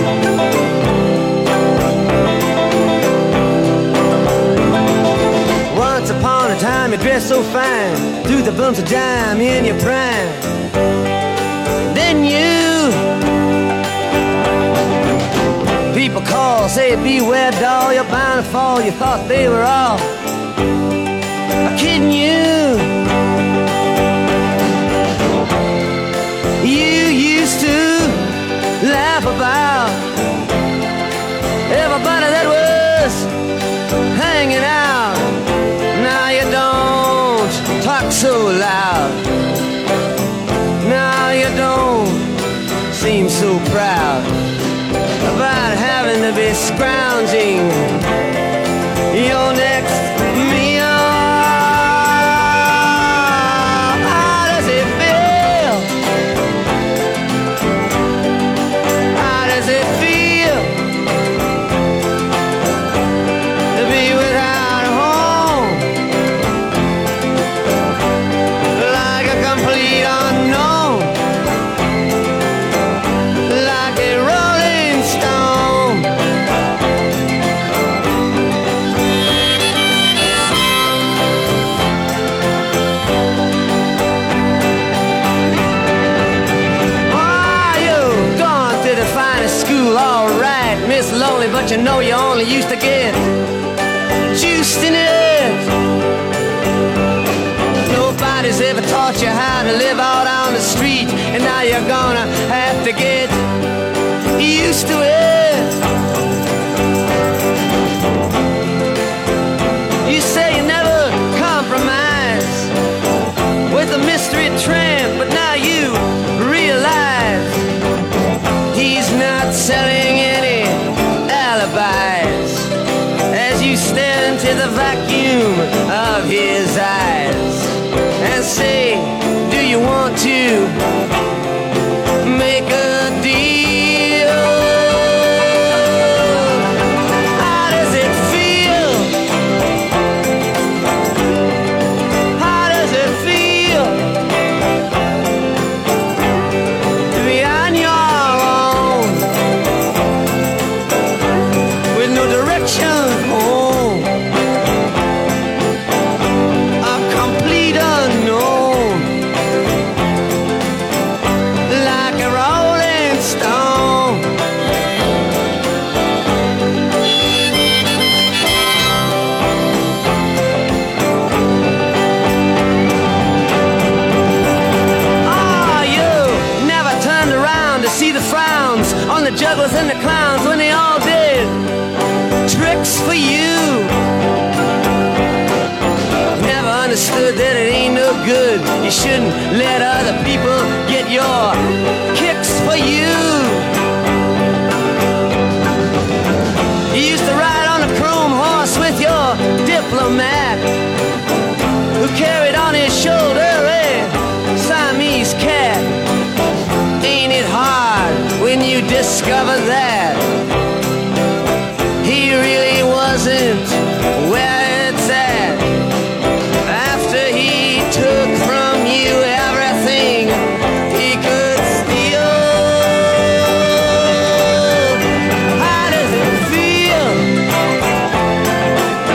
Once upon a time, you dressed so fine, through the bumps of dime in your prime. Then you. People call, say, beware, doll, you're bound to fall. You thought they were all kidding you. You used to laugh about everybody that was hanging out. Now you don't talk so loud. Now you don't seem so proud about having to be scrounging your next meal. How does it feel? How does it feel to be without a home? Like a complete unknown, like a rolling stone. Are you going to the finest school? Alright, Miss Lonely, but you know you only used to get juiced in it. Nobody's ever taught you how to live out on the street, and now you're gonna have to get used to it. You say you never compromise with a mystery tramp, but now you realize he's not selling any alibis as you stare into the vacuum of his eyes and say, Do you want to make a deal? How does it feel? How does it feel to be on your own with no direction home? A complete unknown, like a rolling stone. Oh, you never turned around to see the frowns on the jugglers and the clowns when they all did tricks for you. Never understood that it ain't no good. You shouldn't let other people get your kicks for you. You used to ride on a chrome horse with your diplomat who carried on his shoulder a Siamese cat. Ain't it hard when you discover that he really wasn't where it's at? After he took from you everything he could steal, how does it feel?